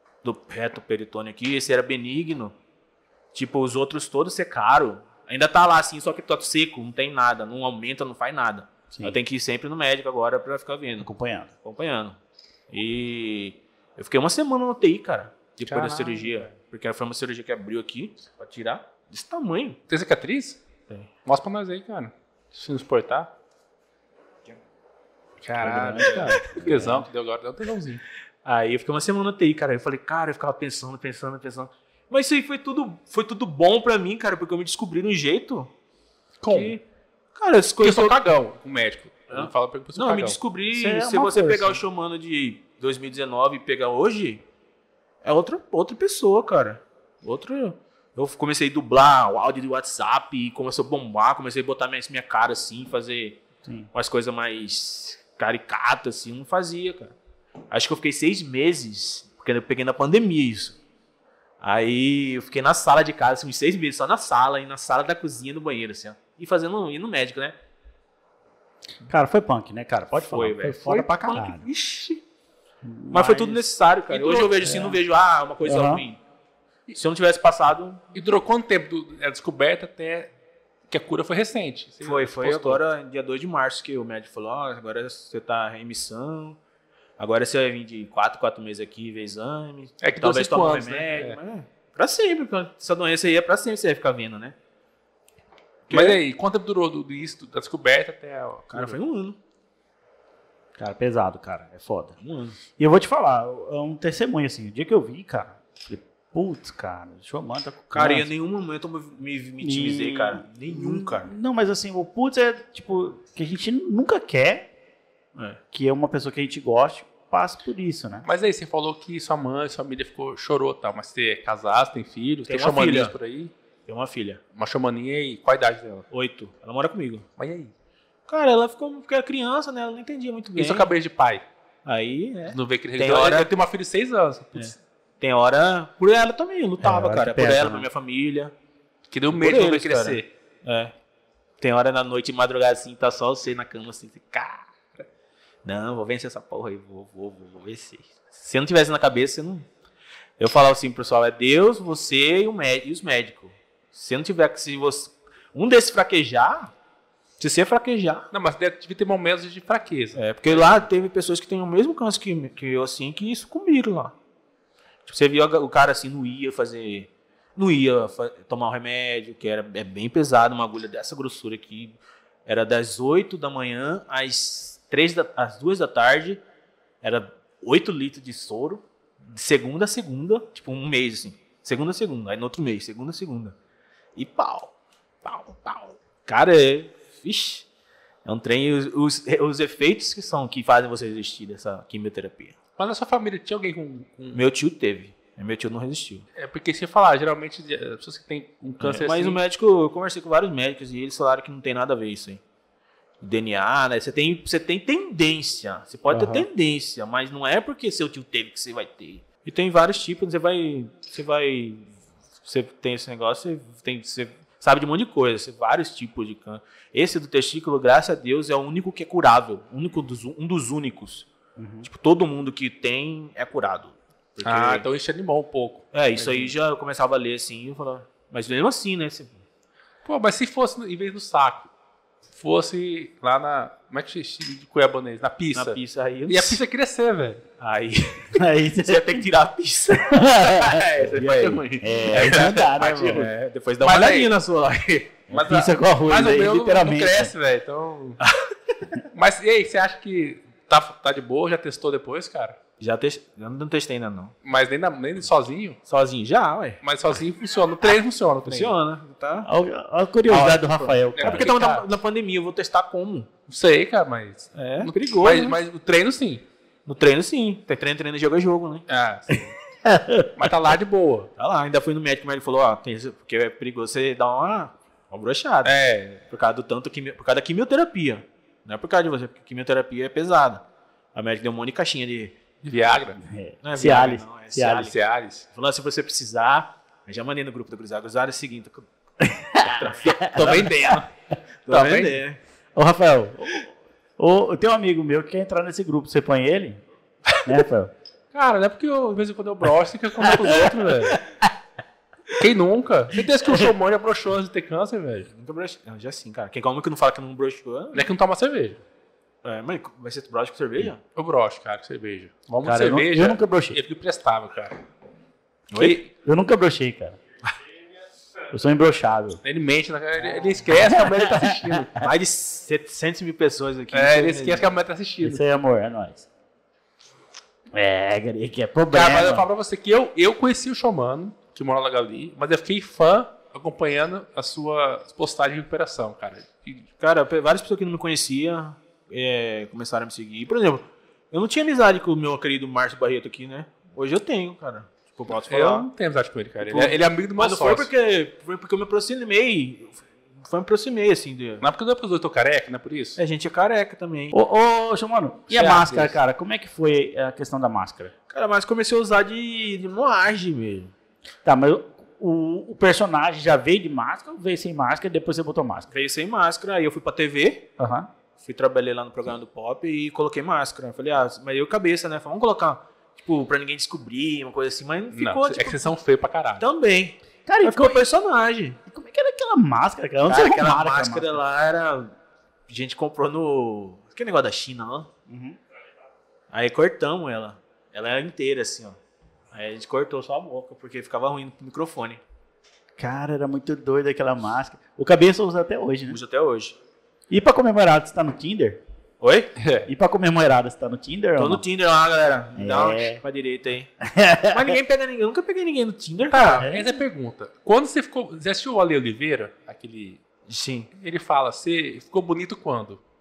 do reto peritônio aqui, esse era benigno. Tipo, os outros todos secaram. Ainda tá lá assim, só que tá seco, não tem nada, não aumenta, não faz nada. Sim. Eu tenho que ir sempre no médico agora pra ficar vendo, Acompanhando. acompanhando. E eu fiquei uma semana no UTI, cara, depois Caralho, da cirurgia. Porque foi uma cirurgia que abriu aqui pra tirar desse tamanho. Tem cicatriz? Tem. Mostra pra nós aí, cara. Se nos portar. Caralho, Caralho, cara. Que tesão que deu agora. Deu um tesãozinho. Aí eu fiquei uma semana na TI, cara. Eu falei, cara, eu ficava pensando, pensando, pensando. Mas isso aí foi tudo, foi tudo bom pra mim, cara, porque eu me descobri de um jeito que. Cara, as Porque eu coisas. sou cagão, o médico. Hã? Não fala pra você Não, eu me cagão. descobri. Isso é se uma você coisa. pegar o showmano de 2019 e pegar hoje, é outra, outra pessoa, cara. Outra. Eu comecei a dublar o áudio do WhatsApp e começou a bombar, comecei a botar minha, minha cara assim, fazer Sim. umas coisas mais caricatas, assim, não fazia, cara. Acho que eu fiquei seis meses, porque eu peguei na pandemia isso. Aí eu fiquei na sala de casa, assim, uns seis meses, só na sala, e na sala da cozinha do banheiro, assim, ó. E fazendo, indo no médico, né? Cara, foi punk, né, cara? Pode Foi, falar. Foi velho. foda pra punk. caralho. Ixi. Mas, foi tudo necessário, cara. E Hoje tudo, eu vejo assim, não vejo, ah, uma coisa Aham. ruim. Se eu não tivesse passado, E durou quanto tempo do- a descoberta até que a cura foi recente? Você Foi, foi postou. agora, dia 2 de março, que o médico falou, ó, agora você tá em emissão, agora você vai vir de 4, 4 meses aqui, ver exame, É que talvez deu cinco tome um anos, né? remédio, É. mas é, pra sempre, porque essa doença aí é pra sempre, você vai ficar vendo, né? Mas aí, quanto tempo durou do, do isso, da descoberta até a. Cara, foi um ano, Cara, pesado, cara. É foda. um ano. E eu vou te falar, é um testemunho, assim, o dia que eu vi, cara, falei, putz, cara, o Xamã tá com Cara, e câncer. em nenhum momento eu me, me, me otimizei, cara, nenhum, cara. Não, mas assim, o putz é, tipo, que a gente nunca quer É. que uma pessoa que a gente goste passe por isso, né? Mas aí, você falou que sua mãe, sua família ficou, chorou e tal, mas você é casado, tem filhos, Tem tem, uma xamaninhas filha. por aí? Tem uma filha, Uma xamaninha e qual a idade dela? oito ela mora comigo. Mas e aí? Cara, ela ficou, porque era criança, né, ela não entendia muito bem. Isso é cabeça de pai. Aí, é. Não vê que ele Tem tem hora... hora- É. Eu tenho uma filha de 6 anos. Putz, Tem hora, por ela também, eu É, lutava, hora cara, que por pesa, ela, né? por minha família. Que deu Por medo de não ver eles, cara. crescer. É. Tem hora na noite, de madrugada assim, tá só você na cama assim, você, cara. Não, vou vencer essa porra aí, vou, vou, vou, vou vencer. Se eu não tivesse na cabeça, você não. Eu falava assim, pro pessoal, é Deus, você e, o mé- e os médicos. Se não tiver que se você um desses fraquejar, se você fraquejar, Não, mas deve, devia ter momentos de fraqueza. é porque lá teve pessoas que têm o mesmo câncer que, que eu assim que sucumbiram lá. Tipo, você viu o cara assim não ia fazer, não ia fa- tomar o remédio, que era é bem pesado, uma agulha dessa grossura aqui, era das 8 da manhã às 3 da, às 2 da tarde, era 8 litros de soro, de segunda a segunda, tipo um mês assim, segunda a segunda, aí no outro mês, segunda a segunda. E pau, pau, pau. Cara, é, vixi, é um trem, e os, os, os efeitos que são, que fazem você resistir dessa quimioterapia. Mas na sua família tinha alguém com. com- Meu tio teve, mas meu tio não resistiu. É porque se falar, geralmente as pessoas que têm É, um câncer Mas assim. o médico, eu conversei com vários médicos e eles falaram que não tem nada a ver isso aí. DNA, né? Você tem, você tem tendência. Você pode Aham. ter tendência, mas não é porque seu tio teve que você vai ter. E tem vários tipos, você vai. Você vai. Você tem esse negócio, você, tem, você sabe de um monte de coisa, você, vários tipos de câncer. Esse do testículo, graças a Deus, é o único que é curável. Único dos, um dos únicos. Uhum. Tipo, todo mundo que tem é curado. Porque- Ah, então isso animou um pouco. é, isso aí já eu começava a ler assim, eu falava, mas mesmo assim, né? Você, Pô, mas se fosse, no- em vez do saco, fosse lá na. Como é que se de cuiabonês? Na pizza. na pista aí. E a pizza crescer, velho. Aí Aí você ia ter que tirar a pizza. é, você né? E aí? É, não dá, né, Partido. mano? É, depois dá uma Mas Então, aí- olhadinha na sua lá. Mas, a- Pizza com arroz mas o aí, meu não- não literalmente. né? cresce, velho. Então. né? mas e aí, você acha que tá, tá de boa? Já testou depois, cara? Já testei, eu não testei ainda não. Mas nem, na- nem sozinho? Sozinho já, ué. Mas sozinho funciona. O trem funciona. o trem. Funciona, tá? Olha a curiosidade do Rafael, É cara. Porque estamos na, na pandemia, eu vou testar como. Não sei, cara, mas. É, Não- perigoso. Mas, né? mas o treino sim. No treino sim, tem treino, treino, jogo é jogo, né? Ah, sim. mas tá lá de boa. Tá lá, ainda fui no médico, mas ele falou, ó, tem isso- porque é perigoso você dar uma, uma brochada. É. Por causa do tanto quimio, por causa da quimioterapia. Não é por causa de você, porque quimioterapia é pesada. A médica deu um monte de caixinha de. Viagra. É. Não é Cialis. Viagra, não, é Cialis. Cialis. Falou, "Ah, se você precisar, eu já mandei no grupo da Cruzada. Cruzada é o seguinte. Tô Tô vendendo. tá vendo? vendo? Ô, Rafael, o, o, tem um amigo meu que quer entrar nesse grupo. Você põe ele? Né, Rafael? Cara, não é porque eu, de vez em quando eu broxo que eu conto pros outros, velho. Quem nunca? Certeza que o showman já broxou antes de ter câncer, velho. Nunca broxei. Não, já sim, cara. Quem como que não fala que não broxou? Ele é que não toma cerveja. É, mas vai ser broxa com cerveja? Eu broxo, cara, com cerveja. Vamos Cara, eu, nu- cerveja. eu nunca brochei. Eu fico prestável, cara. Oi? Eu nunca brochei, cara. Eu sou imbrochável. Ele mente, na- ele, ele esquece que a mulher tá assistindo. Mais de 700 mil pessoas aqui. É, ele esquece que a mulher tá assistindo. Isso aí, amor, é nóis. É, gari, que é problema. Cara, mas eu falo pra você que eu, eu conheci o Xomano, que mora na Gali, mas eu fiquei fã acompanhando as suas postagens de recuperação, cara. E, Cara, pe- várias pessoas que não me conheciam é, começaram a me seguir. Por exemplo, eu não tinha amizade com o meu querido Márcio Barreto aqui, né? Hoje eu tenho, cara. Tipo, eu posso eu falar. não tenho amizade com ele, cara. Tipo, ele, é, ele é amigo do meu Mas não foi sócio. porque, foi porque eu me aproximei. Foi me aproximei, assim. De... Não é porque não é porque os dois estão careca, não é por isso? A gente é careca também. Ô, ô, Xamano, e a Chaves. máscara, cara? Como é que foi a questão da máscara? Cara, mas comecei a usar de, de moagem, velho. Tá, mas o, o personagem já veio de máscara ou veio sem máscara e depois você botou máscara? Veio sem máscara, aí eu fui pra TV. Aham. fui trabalhar lá no programa do Pop e coloquei máscara. Falei, ah, mas eu cabeça, né? Falei, vamos colocar, tipo, pra ninguém descobrir, uma coisa assim, mas não ficou, não, é que tipo, vocês são feios pra caralho. também. Cara, Mas e ficou co- o personagem. e como é que era aquela máscara, cara? Onde Cara, Então você aquela arrumaram máscara, lá era. A gente comprou no. Aquele negócio da China lá. Uhum. Aí cortamos ela. Ela era inteira, assim, ó. Aí a gente cortou só a boca, porque ficava ruim no microfone. Cara, era muito doido aquela máscara. O cabeça usa até hoje, né? Uso até hoje. E pra comemorar, você tá no Tinder? Oi? E pra comemorar, você tá no Tinder? Tô ou no não? Tinder lá, galera. Me dá É. uma pra direita aí. Mas ninguém pega ninguém. Eu nunca peguei ninguém no Tinder, Tá, cara. essa é a pergunta. Quando você ficou. Você assistiu o Ale Oliveira, aquele. Sim. Ele fala, você ficou bonito quando?